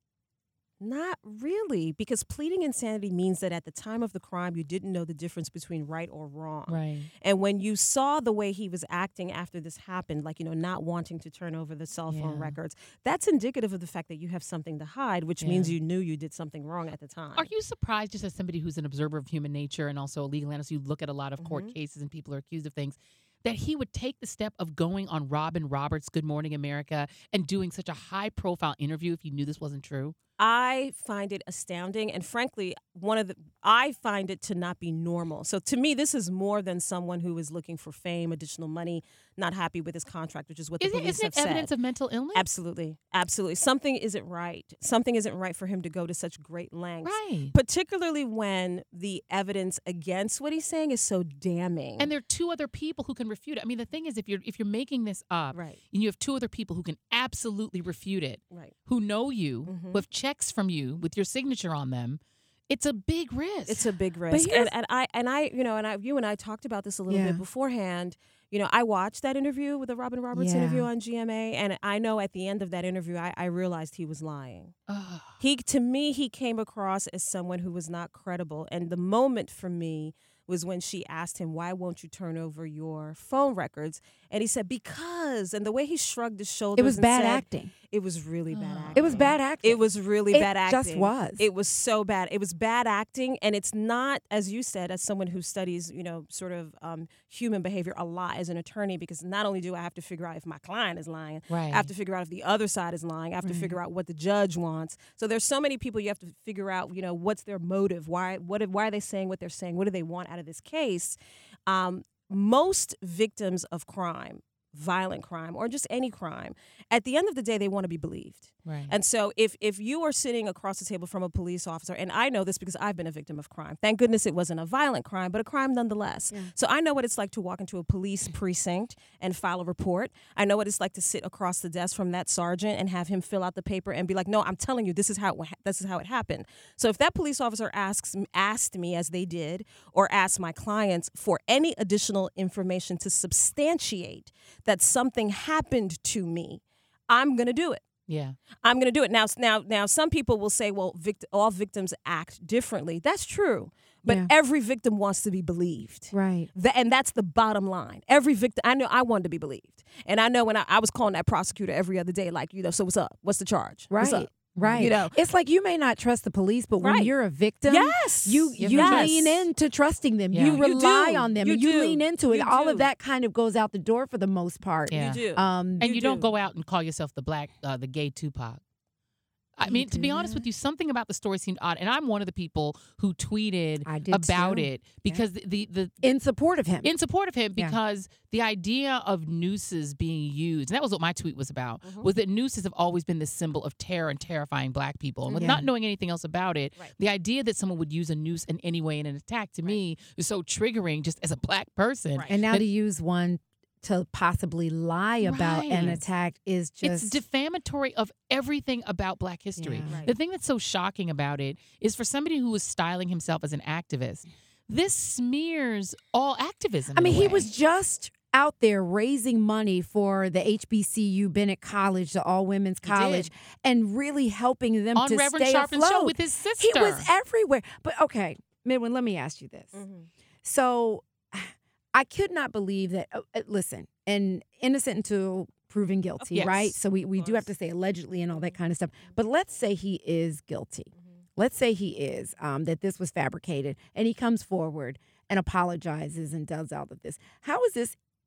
not really because pleading insanity means that at the time of the crime you didn't know the difference between right or wrong Right. and when you saw the way he was acting after this happened like you know not wanting to turn over the cell phone Yeah. records that's indicative of the fact that you have something to hide which Yeah. means you knew you did something wrong at the time Are you surprised, just as somebody who's an observer of human nature and also a legal analyst, you look at a lot of Mm-hmm. court cases and people are accused of things, that he would take the step of going on Robin Roberts' Good Morning America and doing such a high profile interview if you knew this wasn't true? I find it astounding, and frankly, one of the I find it to not be normal. So to me, this is more than someone who is looking for fame, additional money, not happy with his contract, which is what the Isn't, police isn't it have evidence said. of mental illness? absolutely, absolutely, something isn't right. Something isn't right for him to go to such great lengths, Right. particularly when the evidence against what he's saying is so damning. And there are two other people who can refute it. I mean, the thing is, if you're if you're making this up, right, and you have two other people who can absolutely refute it, right. who know you, Mhm. who have checks from you with your signature on them, it's a big risk. It's a big risk, here's- and, and I and I, you know, and I, you and I talked about this a little Yeah. bit beforehand. You know, I watched that interview with the Robin Roberts Yeah. interview on GMA, and I know at the end of that interview, I, I realized he was lying. Ugh. He, to me, he came across as someone who was not credible, and the moment for me was when she asked him, "Why won't you turn over your phone records?" And he said, "Because." And the way he shrugged his shoulders, It was and bad said- acting. It was really bad Oh. acting. It was bad acting. Uh-huh. It was really It bad acting. just was. It was so bad. It was bad acting, and it's not, as you said, as someone who studies, you know, sort of um, human behavior a lot as an attorney, because not only do I have to figure out if my client is lying, Right. I have to figure out if the other side is lying. I have Mm-hmm. to figure out what the judge wants. So there's so many people you have to figure out, you know, what's their motive? Why? What? Why are they saying what they're saying? What do they want out of this case? Um, most victims of crime, violent crime, or just any crime, at the end of the day, they want to be believed. right. And so if if you are sitting across the table from a police officer, and I know this because I've been a victim of crime. Thank goodness it wasn't a violent crime, but a crime nonetheless. So I know what it's like to walk into a police precinct and file a report. I know what it's like to sit across the desk from that sergeant and have him fill out the paper and be like, "No, I'm telling you, this is how it, wa- this is how it happened." So if that police officer asks asked me as they did, or asked my clients for any additional information to substantiate that something happened to me, I'm gonna do it. yeah. I'm going to do it now. Now, now, some people will say, "Well, vict- all victims act differently." That's true, but Yeah. every victim wants to be believed. right. Tha- and that's the bottom line. Every victim, I know I wanted to be believed, and I know when I, I was calling that prosecutor every other day, like, you know, so what's up? What's the charge? What's Right. up? Right. You know. it's like you may not trust the police, but when Right. you're a victim, Yes. you You you yes. lean into trusting them. Yeah. You You rely do. on them. You and you do. lean into it. You All do. of that kind of goes out the door for the most part. Yeah. You do. Um, and you, You don't do. go out and call yourself the black, uh, the gay Tupac. I You mean, to do be honest not. with you, something about the story seemed odd, and I'm one of the people who tweeted I did about too. it because the, the in support of him. in support of him Yeah. because the idea of nooses being used, and that was what my tweet was about, Mm-hmm. was that nooses have always been this symbol of terror and terrifying black people. And with Yeah. not knowing anything else about it, Right. the idea that someone would use a noose in any way in an attack to me is so triggering just as a black person. Right. and now But- to use one to possibly lie about an Right. attack is just it's defamatory of everything about black history. Yeah. Right. The thing that's so shocking about it is for somebody who is styling himself as an activist, this smears all activism. I in a mean, he way. was just out there raising money for the HBCU Bennett College, the all women's He college, did. and really helping them on to Reverend stay Sharpton's afloat. show with his sister. he was everywhere. But okay, Midwin, let me ask you this. Mm. Mm-hmm. So I could not believe that. Uh, uh, listen, and innocent until proven guilty, Yes. right? So we, we do have course. to say allegedly and all that kind of stuff. But let's say he is guilty. Mm-hmm. Let's say he is, um, that this was fabricated, and he comes forward and apologizes and does all of this. How is this